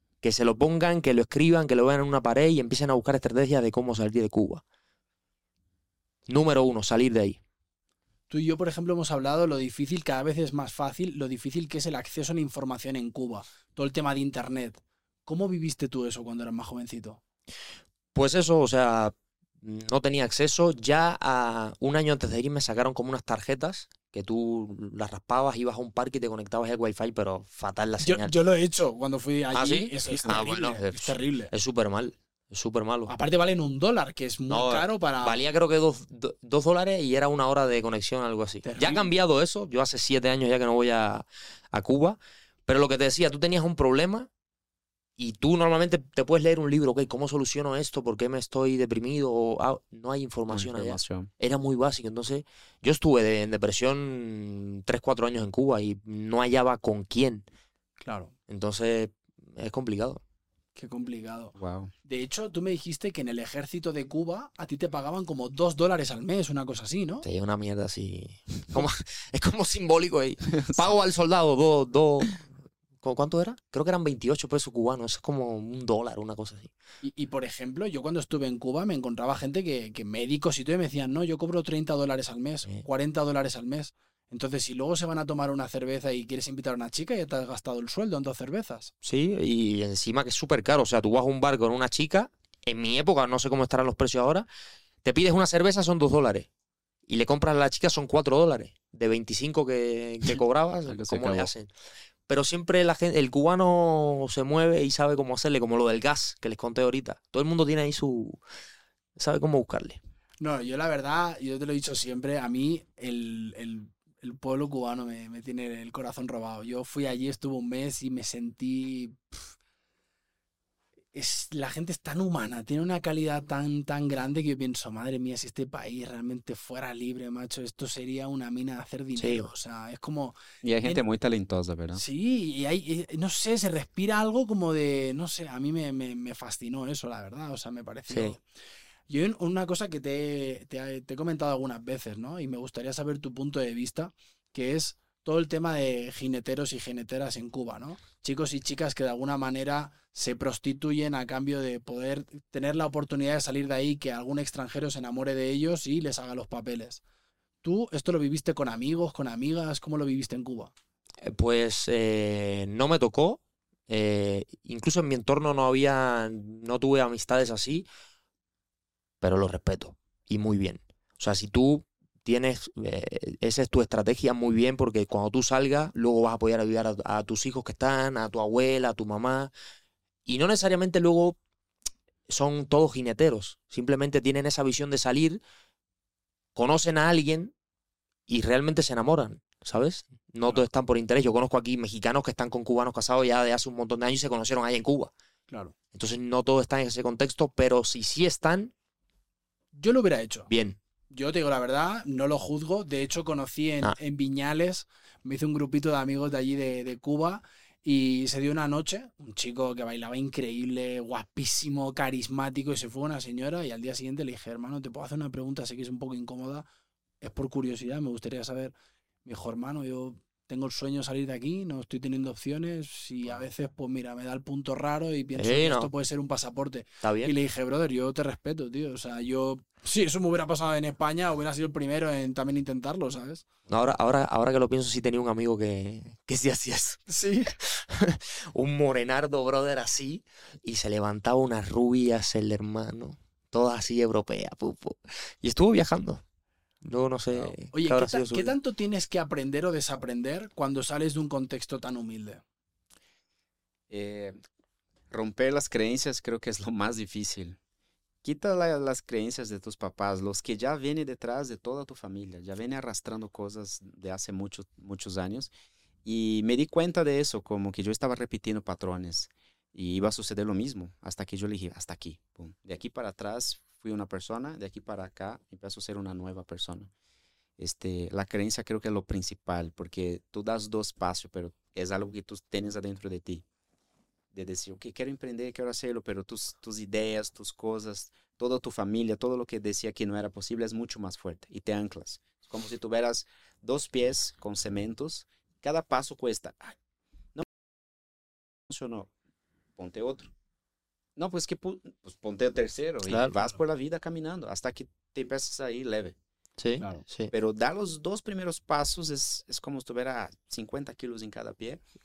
Que se lo pongan, que lo escriban, que lo vean en una pared y empiecen a buscar estrategias de cómo salir de Cuba. Número uno, salir de ahí. Tú y yo, por ejemplo, hemos hablado lo difícil, cada vez es más fácil, lo difícil que es el acceso a la información en Cuba, todo el tema de Internet. ¿Cómo viviste tú eso cuando eras más jovencito? Pues eso, o sea, no tenía acceso. Ya a un año antes de ir me sacaron como unas tarjetas que tú las raspabas, ibas a un parque y te conectabas al wifi, pero fatal la señal. yo lo he hecho cuando fui allí. ¿Ah, sí? Es, es Ah, terrible, bueno, es terrible. Es súper mal, es súper malo. Aparte valen un dólar, que es muy No, caro para... Valía creo que dos, do- dos dólares y era una hora de conexión, algo así. Ya ha cambiado eso. Yo hace siete años ya que no voy a, a Cuba. Pero lo que te decía, tú tenías un problema y tú normalmente te puedes leer un libro, ok, ¿cómo soluciono esto? ¿Por qué me estoy deprimido? O, ah, no hay información allá. Información. Era muy básico. Entonces, yo estuve de- en depresión tres, cuatro años en Cuba y no hallaba con quién. Claro, Entonces, es complicado. Qué complicado. Wow. De hecho, tú me dijiste que en el ejército de Cuba a ti te pagaban como dos dólares al mes, una cosa así, ¿no? Llega una mierda así. Como, es como simbólico ahí. Pago al soldado dos, dos. ¿cu- ¿Cuánto era? Creo que eran 28 pesos cubanos. Eso es como un dólar, una cosa así. Y, y, por ejemplo, yo cuando estuve en Cuba me encontraba gente que, que médicos y todo y me decían, no, yo cobro 30 dólares al mes, Sí. 40 dólares al mes. Entonces, si luego se van a tomar una cerveza y quieres invitar a una chica, ya te has gastado el sueldo en dos cervezas. Sí, y encima que es súper caro. O sea, tú vas a un bar con una chica. En mi época, no sé cómo estarán los precios ahora. Te pides una cerveza, son dos dólares. Y le compras a la chica, son cuatro dólares. De 25 que, que cobrabas, Se ¿cómo le hacen? Pero siempre la gente, el cubano se mueve y sabe cómo hacerle, como lo del gas que les conté ahorita. Todo el mundo tiene ahí su. sabe cómo buscarle. No, yo la verdad, yo te lo he dicho siempre, a mí el, el- el pueblo cubano me, me tiene el corazón robado. Yo fui allí, estuve un mes y me sentí... es, la gente es tan humana, tiene una calidad tan, tan grande que yo pienso, madre mía, si este país realmente fuera libre, macho, esto sería una mina de hacer dinero. O sea, es como... Y hay gente En- muy talentosa, ¿verdad? Sí, y hay, no sé, se respira algo como de, no sé, a mí me, me- me fascinó eso, la verdad, o sea, me pareció... Sí. Yo una cosa que te, te- te he comentado algunas veces, ¿no? Y me gustaría saber tu punto de vista, que es todo el tema de jineteros y jineteras en Cuba, ¿no? Chicos y chicas que de alguna manera se prostituyen a cambio de poder tener la oportunidad de salir de ahí, que algún extranjero se enamore de ellos y les haga los papeles. ¿Tú esto lo viviste con amigos, con amigas? ¿Cómo lo viviste en Cuba? Eh, Pues eh, no me tocó. eh, incluso en mi entorno no había, no tuve amistades así, pero lo respeto y muy bien. O sea, si tú tienes, eh, esa es tu estrategia muy bien porque cuando tú salgas, luego vas a poder ayudar a, a tus hijos que están, a tu abuela, a tu mamá. Y no necesariamente luego son todos jineteros, simplemente tienen esa visión de salir, conocen a alguien y realmente se enamoran, ¿sabes? No todos están por interés. Yo conozco aquí mexicanos que están con cubanos casados ya de hace un montón de años y se conocieron allá en Cuba. Claro. Entonces no todos están en ese contexto, pero si sí están, Yo lo hubiera hecho. bien. Yo te digo la verdad, no lo juzgo. De hecho, conocí en, Ah. en Viñales, me hice un grupito de amigos de allí de, de Cuba y se dio una noche, un chico que bailaba increíble, guapísimo, carismático y se fue una señora y al día siguiente le dije, hermano, te puedo hacer una pregunta, sé que es un poco incómoda, es por curiosidad, me gustaría saber. Me dijo, hermano, yo tengo el sueño de salir de aquí, no estoy teniendo opciones y a veces, pues mira, me da el punto raro y pienso Sí, que no. esto puede ser un pasaporte. Está Y bien. le dije, brother, yo te respeto, tío. O sea, yo. Si eso me hubiera pasado en España, hubiera sido el primero en también intentarlo, ¿sabes? Ahora, ahora, ahora que lo pienso, sí tenía un amigo que, que sí hacía eso. Sí. Un morenardo, brother, así. Y se levantaba unas rubias, el hermano. Todas así europeas, pupo. Y estuvo viajando. Luego no sé. Oye, qué ¿qué, ta- tanto tienes que aprender o desaprender cuando sales de un contexto tan humilde? Eh, romper las creencias creo que es lo más difícil. Quita la- las creencias de tus papás, los que ya vienen detrás de toda tu familia, ya vienen arrastrando cosas de hace muchos, muchos años. Y me di cuenta de eso, como que yo estaba repitiendo patrones y iba a suceder lo mismo, hasta que yo le dije, hasta aquí. pum. De aquí para atrás fui una persona, de aquí para acá empiezo a ser una nueva persona. Este, la creencia creo que es lo principal, porque tú das dos pasos, pero es algo que tú tienes adentro de ti de decir, ok, quiero emprender, quiero hacerlo, pero tus, tus ideas, tus cosas toda tu familia, todo lo que decía que no era posible es mucho más fuerte y te anclas. Es como si tuvieras dos pies con cementos, cada paso cuesta. Ay, no funcionó, ponte otro. No, pues que pu- pues ponte el tercero Claro. y vas por la vida caminando hasta que te empiezas a ir leve. Sí, Claro. sí. Pero dar los dos primeros pasos es, es como si tuviera 50 kilos en cada pie